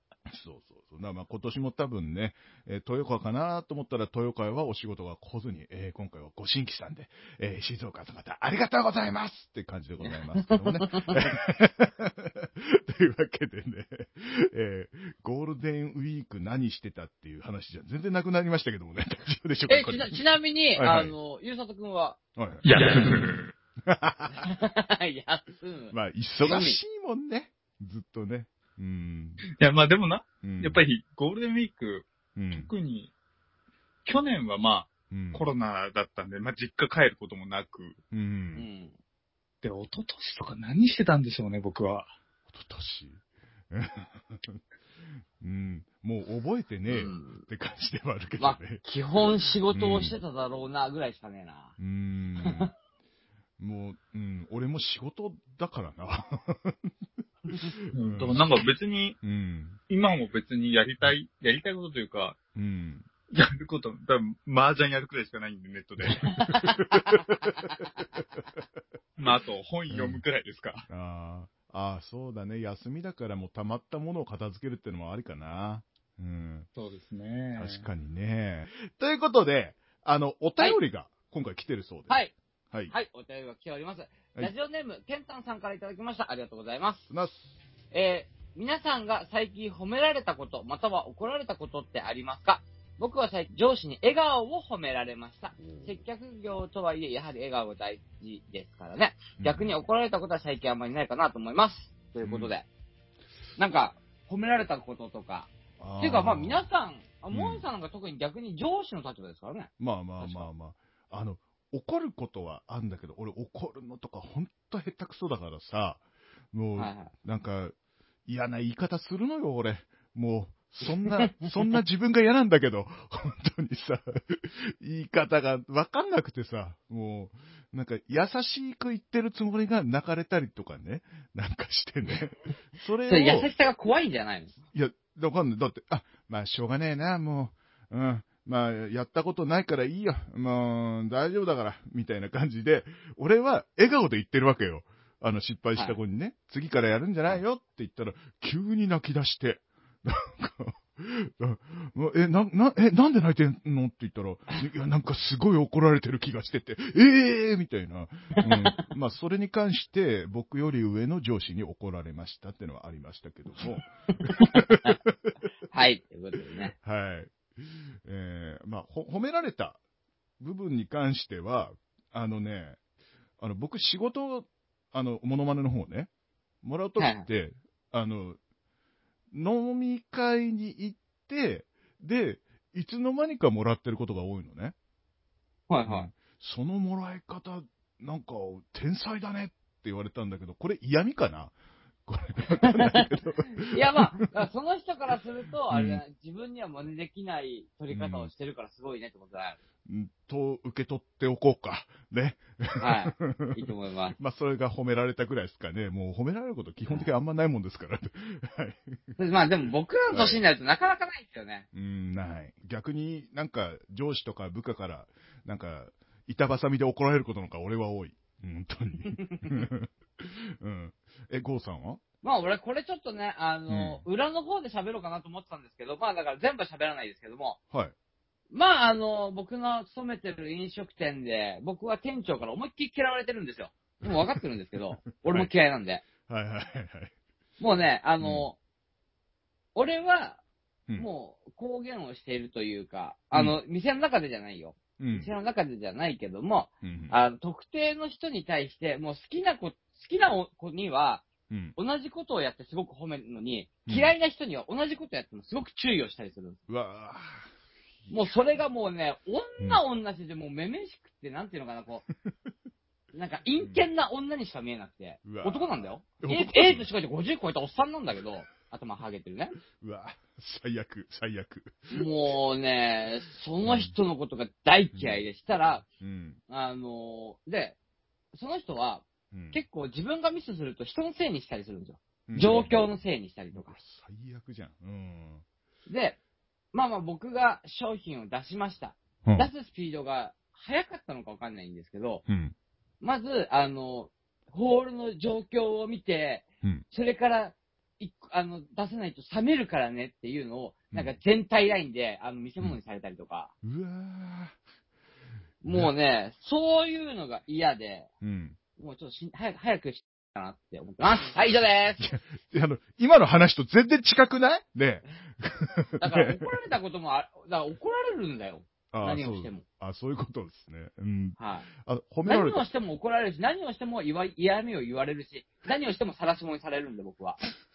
そうそうそう。なまあ今年も多分ね、えー豊川かなと思ったら豊川はお仕事が来ずに、えー今回はご新規さんで、えー静岡の方ありがとうございますって感じでございますけども ね。というわけでね、えーゴールデンウィーク何してたっていう話じゃ全然なくなりましたけどもね。大丈夫でしょうかえ、これちな、ちなみに、はいはあいの、ゆうさとくんは、 はいはいいや、休む。まあ忙しいもんね。ずっとね。うん。いや、まあでもな、うんやっぱ、りゴールデンウィーク、うん、特に、去年はまうんあコロナだったんで、まあ実家帰ることもなく、う。うんん。で、一昨年とか何してたんでしょうね、僕は。一昨年 うん。もう覚えてねえよって感じではあるけどまあね。、基本仕事をしてただろうな、ぐらいしかねえな。うーん。もう、うん、俺も仕事だからな。 だからなんか別に、うん。今も別にやりたい、やりたいことというか、うん。やること、だから麻雀やるくらいしかないんで、ネッ トで。まあ、あと本読むくらいですか。あーあー、そうだね。休みだからもう溜まったものを片付けるってのもありかな。うん。そうですね確かにね。ということで、あの、お便りが今回来てるそうです。。はいい。はい。はい、お便りが来ております。ラジオネーム、ケンタンさんからいただきました。ありがとうございます。なす。えー皆さんが最近褒められたこと、または怒られたことってありますか僕は最近上司に笑顔を褒められました。接客業とはいえ、やはり笑顔が大事ですからね。逆に怒られたことは最近あんまりないかなと思います。ということで。なんか、褒められたこととか。あーっていうか、まあ皆さん、あうんモンさんなんか特に逆に上司の立場ですからね。まあまあ確かまあまあ。あの、怒ることはあんだけど、俺怒るのとかほんと下手くそだからさ、もう、はいはい。なんか、嫌な言い方するのよ、俺。もう、そん な、そんな自分が嫌なんだけど、本当にさ、言い方がわかんなくてさ、もう、なんか優しく言ってるつもりが泣かれたりとかね、なんかし てね。それをそ、れ優しさが怖いんじゃないのいや、わかんない。だって、あ、まあ、しょうがねえな、もう。うん。まあ、やったことないからいいよ。もう、大丈夫だから。みたいな感じで、俺は笑顔で言ってるわけよ。あの、失敗した子にね、次からやるんじゃないよって言ったら、急に泣き出して。なんか、もうえ、な、な、え、なんで泣いてんのって言ったら、いや、なんかすごい怒られてる気がしてて、ええー、みたいな。うん、まあ、それに関して、僕より上の上司に怒られましたってのはありましたけども。はい、ということでね。はい。えー、まあ、ほ褒められた部分に関しては、あのね、あの、僕仕事、あの、モノマネの方ね、もらうときって、あの、飲み会に行って、で、いつの間にかもらってることが多いのね。 はいはい。そのもらい方、なんか、天才だねって言われたんだけど、これ嫌味かなこれ、わかんないけど。いや、まあ、だからその人からすると、あれだな、自分には真似できない取り方をしてるからすごいねってことだよ。うんと、受け取っておこうか。ね。はい。いいと思います。まあ、それが褒められたくらいですかね。もう褒められること基本的にあんまないもんですから。はい。まあでも僕らの年になるとなかなかないですよね。うん、ない。逆になんか上司とか部下から、なんか、板挟みで怒られることの方が俺は多い。本当に。うん。え、ゴーさんはまあ俺これちょっとね、あの、裏の方で喋ろうかなと思ってたんですけど、まあだから全部は喋らないですけども、はい。まああの、僕の勤めてる飲食店で、僕は店長から思いっきり嫌われてるんですよ。もう分かってるんですけど、俺も嫌いなんで。はいはいはいはい。もうね、あの、俺は、うんもう、公言をしているというか、あの、店の中でじゃないよ。うん店。の中でじゃないけども、うん。あの、特定の人に対して、もう好きな子、好きな子には、うん。同じことをやってすごく褒めるのに、うん嫌いな人には同じことやってもすごく注意をしたりする。うわもうそれがもうね、女同じでもうめめしくって、なんていうのかな、こう、 なんか陰険な女にしか見えなくてう、わ男なんだよ。うえわええとしか言って50超えたおっさんなんだけど、頭ハゲてるね。うわ、最悪、最悪。もうね、その人のことが大嫌いでしたら、うん。あのーで、その人はうん結構自分がミスすると人のせいにしたりするんですよ。うん状況のせいにしたりとか。最悪じゃん。うん。で、まあまあ僕が商品を出しました。うん出すスピードが速かったのかわかんないんですけど、うん。まず、あの、ホールの状況を見て、うんそれから、一個あの、出さないと冷めるからねっていうのを、なんか全体ラインで、あの、見せ物にされたりとか、うわうんもうね、そういうのが嫌で、ーうん。もうちょっとし早く、早くしたなって思ってます。はい、以上です。いやあの、今の話と全然近くないねえ。だから怒られたこともあ、 だから怒られるんだよ。ああ、何をそしてう。も。あそういうことですね。うん。はい、あ、褒めら何れをた。しても怒られるし、何をしても言わ嫌味を言われるし、何をしても晒し者にされるんで、僕は。